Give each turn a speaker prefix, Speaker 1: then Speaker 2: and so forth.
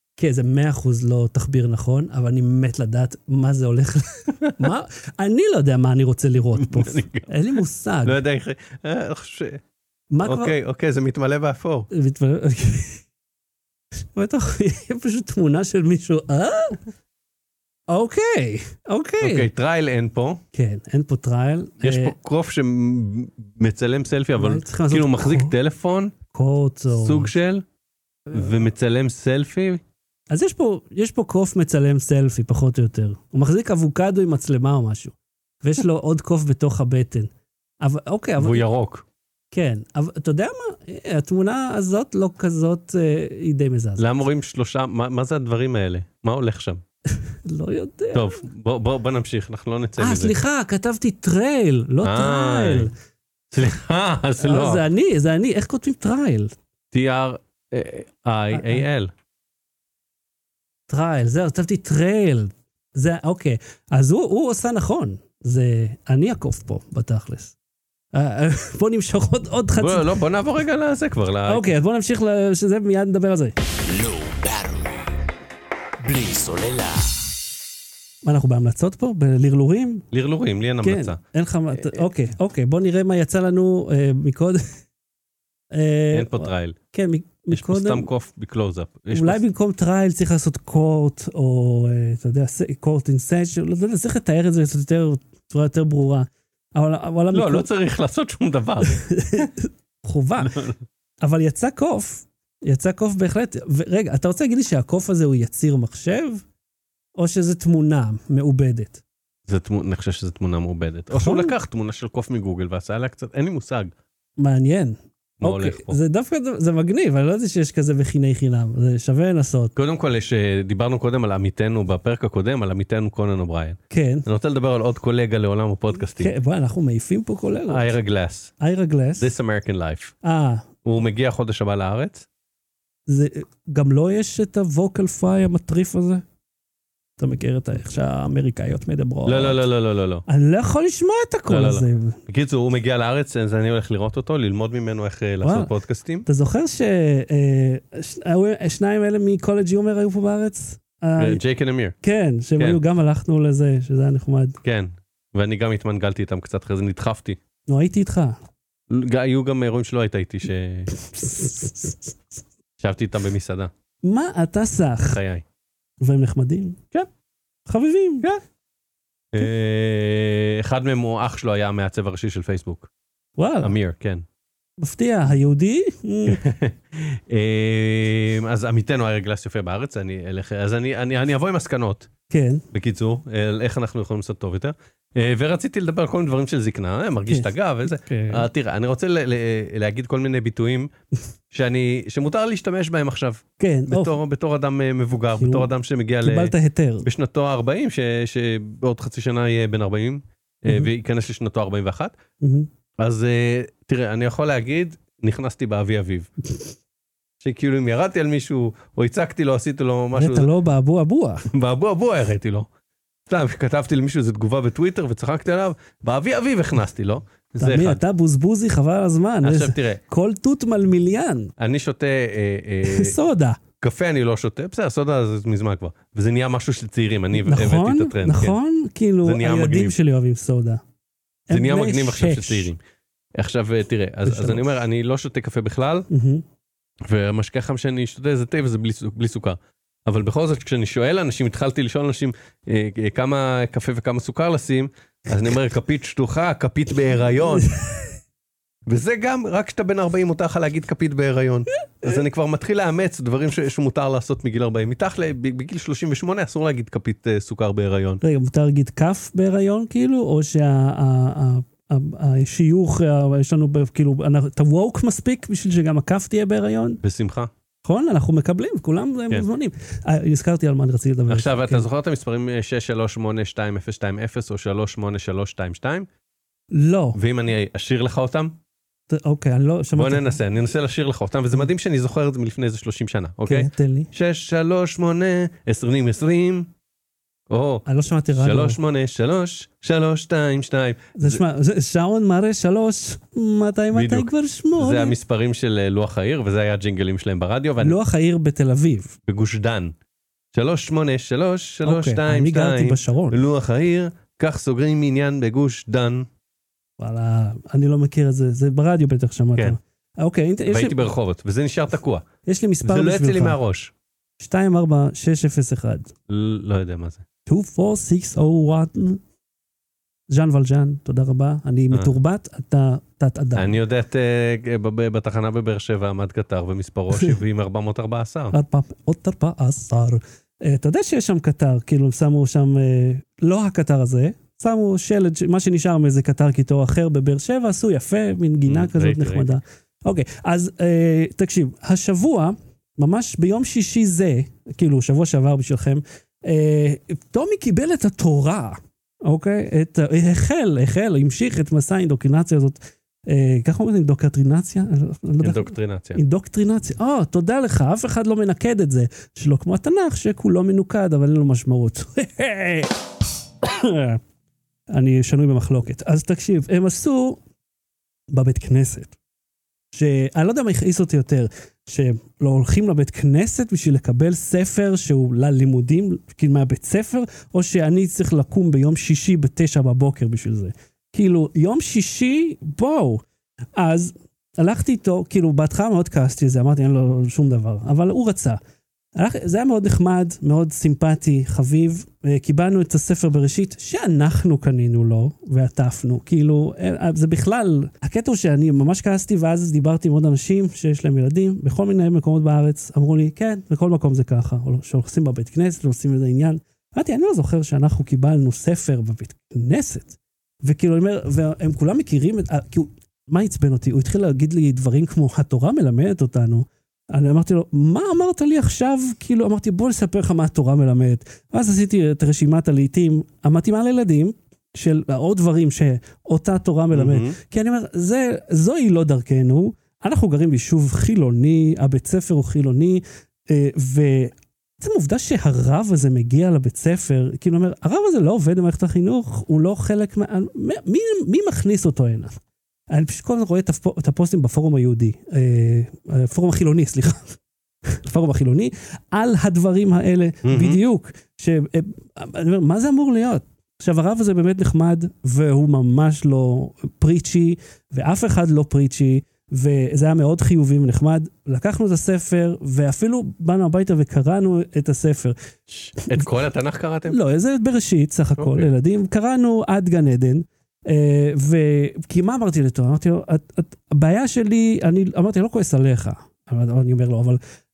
Speaker 1: כן, זה מאה אחוז לא תחביר נכון, אבל אני מת לדעת מה זה הולך... מה? אני לא יודע מה אני רוצה לראות פה.
Speaker 2: אני גם-
Speaker 1: אין לי מושג.
Speaker 2: לא יודע איך... אה, אני חושב ש-
Speaker 1: מה כבר...
Speaker 2: אוקיי, אוקיי, זה מתמלא באפור.
Speaker 1: מתפלל... בטח, יהיה פשוט תמונה של מישהו, אה? אוקיי,
Speaker 2: אוקיי,
Speaker 1: אוקיי.
Speaker 2: טרייל אין פה,
Speaker 1: כן, אין פה טרייל.
Speaker 2: יש
Speaker 1: אה,
Speaker 2: פה קרוף שמצלם סלפי, אבל
Speaker 1: אולי צריך לעשות
Speaker 2: כאילו מחזיק
Speaker 1: קור-
Speaker 2: טלפון,
Speaker 1: קוץ או...
Speaker 2: סוג של,
Speaker 1: אה.
Speaker 2: ומצלם סלפי.
Speaker 1: אז יש פה, יש פה קוף מצלם סלפי, פחות או יותר. הוא מחזיק אבוקדו עם מצלמה או משהו. ויש לו עוד קוף בתוך הבטן. אבל, אוקיי, אבל...
Speaker 2: והוא ירוק.
Speaker 1: כן, אבל אתה יודע מה? אה, התמונה הזאת לא כזאת, אה, היא די מזעזעת.
Speaker 2: למה רואים שלושה, מה מה זה הדברים האלה? מה הולך שם?
Speaker 1: לא יודע.
Speaker 2: טוב, בוא- בוא בוא נמשיך, אנחנו לא נצא
Speaker 1: אה,
Speaker 2: מזה.
Speaker 1: סליחה, כתבתי טרייל, לא
Speaker 2: אה,
Speaker 1: טרייל.
Speaker 2: סליחה, אז
Speaker 1: לא,
Speaker 2: לא.
Speaker 1: זה אני, זה אני, איך כותבים טרייל?
Speaker 2: T-R-I-A-L.
Speaker 1: טרייל, זהו, כתבתי טרייל. זה, אוקיי. אז הוא, הוא עושה נכון. זה, אני הקוף פה, בתכלס. אה, אה, בוא נמשוך עוד, עוד חצי...
Speaker 2: בוא לא, בוא נעבור רגע לזה כבר. ל-
Speaker 1: אוקיי, אז בוא נמשיך לזה, מיד נדבר על זה.
Speaker 3: לא באנו. בלי סוללה.
Speaker 1: מה, אנחנו בהמלצות פה? בלרלורים?
Speaker 2: לרלורים, לי אין המלצה. אה,
Speaker 1: כן, אין לך... מה- אוקיי, אוקיי, בוא נראה מה יצא לנו אה, מקודם. אה,
Speaker 2: אין פה טרייל.
Speaker 1: כן, מ-
Speaker 2: יש פה
Speaker 1: מקודם.
Speaker 2: סתם קוף בקלוזאפ. יש פה
Speaker 1: אולי במקום טרייל צריך לעשות קורט, או אה, אתה יודע, קורט אינסיישן, לא יודע, צריך לתאר את זה קצת יותר, בצורה יותר ברורה. אבל, אבל
Speaker 2: לא,
Speaker 1: המקום-
Speaker 2: לא צריך לעשות שום דבר.
Speaker 1: חובה. אבל יצא קוף, יצא קוף בהחלט. רגע, אתה רוצה להגיד לי שהקוף הזה הוא יציר מחשב, או שזה תמונה מעובדת?
Speaker 2: זה תמונה, אני חושב שזו תמונה מעובדת. או שהוא
Speaker 1: נכון.
Speaker 2: לקח תמונה של קוף מגוגל ועשה עליה קצת, אין לי מושג
Speaker 1: מעניין.
Speaker 2: מה
Speaker 1: אוקיי,
Speaker 2: הולך פה.
Speaker 1: זה דווקא, זה מגניב, אני לא יודע שיש כזה בחיני חינם, זה שווה לנסות.
Speaker 2: קודם כל, יש, אה, דיברנו קודם על עמיתנו בפרק הקודם, על עמיתנו קונן אובריין.
Speaker 1: כן.
Speaker 2: אני רוצה לדבר על עוד קולגה לעולם הפודקאסטים.
Speaker 1: כן, בואי, אנחנו מעיפים פה כולל.
Speaker 2: איירה גלאס,
Speaker 1: איירה גלס.
Speaker 2: This American Life.
Speaker 1: אה,
Speaker 2: הוא מגיע חודש הבא לארץ.
Speaker 1: זה, גם לו יש את הווקל פריי המטריף הזה? אתה מכיר את ה- איך שהאמריקאיות מדברות?
Speaker 2: לא, לא, לא, לא, לא, לא, לא.
Speaker 1: אני לא יכול לשמוע את הקול
Speaker 2: לא, לא, לא.
Speaker 1: הזה.
Speaker 2: בקיצור, הוא מגיע לארץ, אז אני הולך לראות אותו, ללמוד ממנו איך אה,
Speaker 1: וואלה.
Speaker 2: לעשות פודקאסטים.
Speaker 1: אתה זוכר אה, ששניים האלה מקולג' יומר היו פה בארץ? אה,
Speaker 2: אה, ג'ייקן אמיר,
Speaker 1: כן, שהם
Speaker 2: כן.
Speaker 1: היו, גם הלכנו לזה, שזה היה נחמד.
Speaker 2: כן. ואני גם התמנגלתי איתם קצת, אחרי זה נדחפתי.
Speaker 1: נו, הייתי איתך.
Speaker 2: ג- היו גם אירועים שלא היית איתי, שישבתי איתם במסעדה,
Speaker 1: מה אתה סח?
Speaker 2: חיי.
Speaker 1: והם נחמדים?
Speaker 2: כן.
Speaker 1: חביבים.
Speaker 2: אה, אחד מהם הוא אח שלו היה המעצב הראשי של פייסבוק,
Speaker 1: וואלה,
Speaker 2: אמיר, כן.
Speaker 1: מפתיע, היהודי?
Speaker 2: אה, אז עמיתנו איירי גלס יופיע בארץ, אני אלך, אז אני- אני אני אבוא עם מסקנות,
Speaker 1: כן,
Speaker 2: בקיצור, אה, על איך אנחנו יכולים לעשות טוב יותר. אה, ורציתי לדבר על כל מיני דברים של זקנה, אה, מרגיש
Speaker 1: כן.
Speaker 2: את הגב וזה.
Speaker 1: כן.
Speaker 2: אה, תראה, אני רוצה ל- ל- להגיד כל מיני ביטויים שאני, שמותר להשתמש בהם עכשיו,
Speaker 1: כן. אוף,
Speaker 2: בתור- בתור אדם אה, מבוגר,
Speaker 1: כאילו,
Speaker 2: בתור אדם שמגיע ל...
Speaker 1: קיבלת היתר.
Speaker 2: בשנתו ה-40, ש- שבעוד חצי שנה יהיה בן 40, אה,
Speaker 1: Mhm.
Speaker 2: וייכנס לשנתו ה-41.
Speaker 1: מהמם.
Speaker 2: אז אה, תראה, אני יכול להגיד, נכנסתי באבי אביב. שכאילו אם ירדתי על מישהו, או הצקתי לו, עשיתי לו משהו,
Speaker 1: אתה לא באבו אבוע.
Speaker 2: באבו אבו הראיתי לו. סתם, כתבתי למישהו איזו תגובה בטוויטר וצחקתי עליו, באבי אביב הכנסתי לו. זה
Speaker 1: תאמין,
Speaker 2: אחד.
Speaker 1: אתה בוזבוזי חבל על הזמן.
Speaker 2: עכשיו
Speaker 1: איזה-
Speaker 2: תראה,
Speaker 1: כל תות מלמיליאן.
Speaker 2: אני שותה אה, אה,
Speaker 1: סודה.
Speaker 2: קפה אני לא שותה, בסדר, סודה זה מזמן כבר. וזה נהיה משהו של צעירים, אני
Speaker 1: נכון?
Speaker 2: הבאתי את הטרנד. כן.
Speaker 1: נכון? כאילו,
Speaker 2: זה נהיה
Speaker 1: הילדים
Speaker 2: מגניב.
Speaker 1: שלי אוהבים סודה.
Speaker 2: זה
Speaker 1: הם
Speaker 2: נהיה
Speaker 1: בני
Speaker 2: מגניב עכשיו של
Speaker 1: שש.
Speaker 2: צעירים. עכשיו אה, תראה, אז- אז
Speaker 1: ושלוש.
Speaker 2: אני אומר, אני לא שותה קפה בכלל,
Speaker 1: מהמם.
Speaker 2: והמשקה החם שאני שותה זה תה וזה בלי סו- בלי סוכר. אבל בכל זאת, כשאני שואל אנשים, התחלתי לשאול אנשים אה, אה, כמה קפה וכמה סוכר לשים, אז אני אומר, כפית שטוחה, כפית בהיריון. וזה גם, רק כשאתה בן 40 מותר לך להגיד כפית בהיריון. אז אני כבר מתחיל לאמץ דברים ש- שמותר לעשות מגיל 40. מתחת, ל- ב- בגיל 38 אסור להגיד כפית אה, סוכר בהיריון.
Speaker 1: רגע, מותר להגיד כף בהיריון כאילו, או שהשיוך, יש לנו ב- כאילו, אנחנו- אתה ווק מספיק בשביל שגם הכף תהיה בהיריון?
Speaker 2: בשמחה.
Speaker 1: נכון? אנחנו מקבלים, כולם
Speaker 2: כן.
Speaker 1: מוזמנים. אה, הזכרתי על מה אני רציתי לדבר.
Speaker 2: עכשיו,
Speaker 1: כן.
Speaker 2: אתה זוכר את המספרים אה, 6382020 או 38322?
Speaker 1: לא,
Speaker 2: ואם אני אשאיר לך אותם?
Speaker 1: ת- אוקיי, אני לא
Speaker 2: בוא
Speaker 1: שמעתי.
Speaker 2: ננסה, אני אנסה לשיר לך אותם, וזה מדהים שאני זוכר את זה מלפני איזה 30 שנה, אוקיי?
Speaker 1: כן, תן לי.
Speaker 2: 6, 3, 8, 20, 20, או
Speaker 1: אני לא שמעתי רדיו.
Speaker 2: 3, 8, 3, 3, 2, 2.
Speaker 1: זה שמע, זה- שעון מראה שלוש, מתי מתי
Speaker 2: בדיוק.
Speaker 1: כבר שמונה.
Speaker 2: זה המספרים של אה, לוח העיר, וזה היה הג'ינגלים שלהם ברדיו, ואני
Speaker 1: לוח העיר בתל אביב.
Speaker 2: בגוש דן. 3, 8, 3, 3,
Speaker 1: אוקיי,
Speaker 2: 2,
Speaker 1: אני גרתי
Speaker 2: 2,
Speaker 1: בשרון.
Speaker 2: לוח העיר, כך סוגרים עניין בגוש דן.
Speaker 1: וואלה, אני לא מכיר את זה, זה ברדיו בטח שמעת.
Speaker 2: כן.
Speaker 1: אוקיי, יש לי-
Speaker 2: והייתי ברחובות, וזה נשאר תקוע.
Speaker 1: יש לי מספר
Speaker 2: זה לא יצא לי
Speaker 1: בשבילך.
Speaker 2: מהראש.
Speaker 1: 24601.
Speaker 2: ל- לא יודע מה זה.
Speaker 1: 24601. ז'אן ולז'אן, תודה רבה. אני
Speaker 2: אה.
Speaker 1: מתורבת, אתה תת-אדם.
Speaker 2: אני יודע את... אה, ב- ב- בתחנה בבאר שבע עמד קטר ומספרו 70 414.
Speaker 1: עוד פעם, עוד תרפה עשר. אה, אתה יודע שיש שם קטר, כאילו הם שמו שם, אה, לא הקטר הזה, שמו שלד, ש- מה שנשאר מאיזה קטר קיטור אחר בבאר שבע, עשו יפה, מין גינה
Speaker 2: Mm,
Speaker 1: כזאת
Speaker 2: ראיתי,
Speaker 1: נחמדה. אוקיי, אז אה, תקשיב, השבוע, ממש ביום שישי זה, כאילו שבוע שעבר בשבילכם, אה, טומי קיבל את התורה, אוקיי? את, ה- החל, החל, המשיך את מסע האינדוקטרינציה הזאת. אה, ככה אומרים אינדוקטרינציה? אני לא יודע-
Speaker 2: אינדוקטרינציה.
Speaker 1: אינדוקטרינציה. או, תודה לך, אף אחד לא מנקד את זה. שלא כמו התנ"ך, שכולו מנוקד, אבל אין לו משמעות. אני שנוי במחלוקת. אז תקשיב, הם עשו בבית כנסת, שאני לא יודע מה הכעיס אותי יותר, שלא הולכים לבית כנסת בשביל לקבל ספר שהוא ללימודים, כאילו מהבית ספר, או שאני צריך לקום ביום שישי בתשע בבוקר בשביל זה. כאילו, יום שישי, בואו. אז הלכתי איתו, כאילו בהתחלה מאוד כעסתי על זה, אמרתי אין לו שום דבר, אבל הוא רצה. הלך, זה היה מאוד נחמד, מאוד סימפטי, חביב. אה, קיבלנו את הספר בראשית, שאנחנו קנינו לו, ועטפנו. כאילו, אה, זה בכלל, הקטע הוא שאני ממש כעסתי, ואז דיברתי עם עוד אנשים שיש להם ילדים, בכל מיני מקומות בארץ, אמרו לי, כן, בכל מקום זה ככה, או שעושים בבית כנסת, ועושים איזה עניין. אמרתי, אני לא זוכר שאנחנו קיבלנו ספר בבית כנסת. וכאילו, אני אומר, והם כולם מכירים, את- אה, כאילו, מה עצבן אותי? הוא התחיל להגיד לי דברים כמו, התורה מלמדת אותנו. אני אמרתי לו, מה אמרת לי עכשיו? כאילו, אמרתי, בוא נספר לך מה התורה מלמדת. ואז עשיתי את רשימת הלהיטים המתאימה לילדים, של עוד דברים שאותה תורה לא מלמדת.
Speaker 2: מהמם.
Speaker 1: כי אני אומר, זה, זוהי לא דרכנו, אנחנו גרים ביישוב חילוני, הבית ספר הוא חילוני, אה, ועצם העובדה שהרב הזה מגיע לבית ספר, כאילו אומר, הרב הזה לא עובד במערכת החינוך, הוא לא חלק מה... מי, מי, מי מכניס אותו הנה? אני פשוט כל הזמן רואה את הפו- את הפוסטים בפורום היהודי, אה, הפורום החילוני, סליחה. הפורום החילוני, על הדברים האלה
Speaker 2: מהמם.
Speaker 1: בדיוק. ש... אה, אני אומר, מה זה אמור להיות? עכשיו, הרב הזה באמת נחמד, והוא ממש לא פריצ'י, ואף אחד לא פריצ'י, וזה היה מאוד חיובי ונחמד. לקחנו את הספר, ואפילו באנו הביתה וקראנו את הספר.
Speaker 2: את כל התנ"ך קראתם?
Speaker 1: לא, זה בראשית, סך הכל,
Speaker 2: אוקיי.
Speaker 1: ילדים. קראנו עד גן עדן. אה, ו- כי מה אמרתי לתום? אמרתי לו, "את- את- הבעיה שלי, אני אמרתי, אני לא כועס עליך. אבל- אבל אני אומר לו, אבל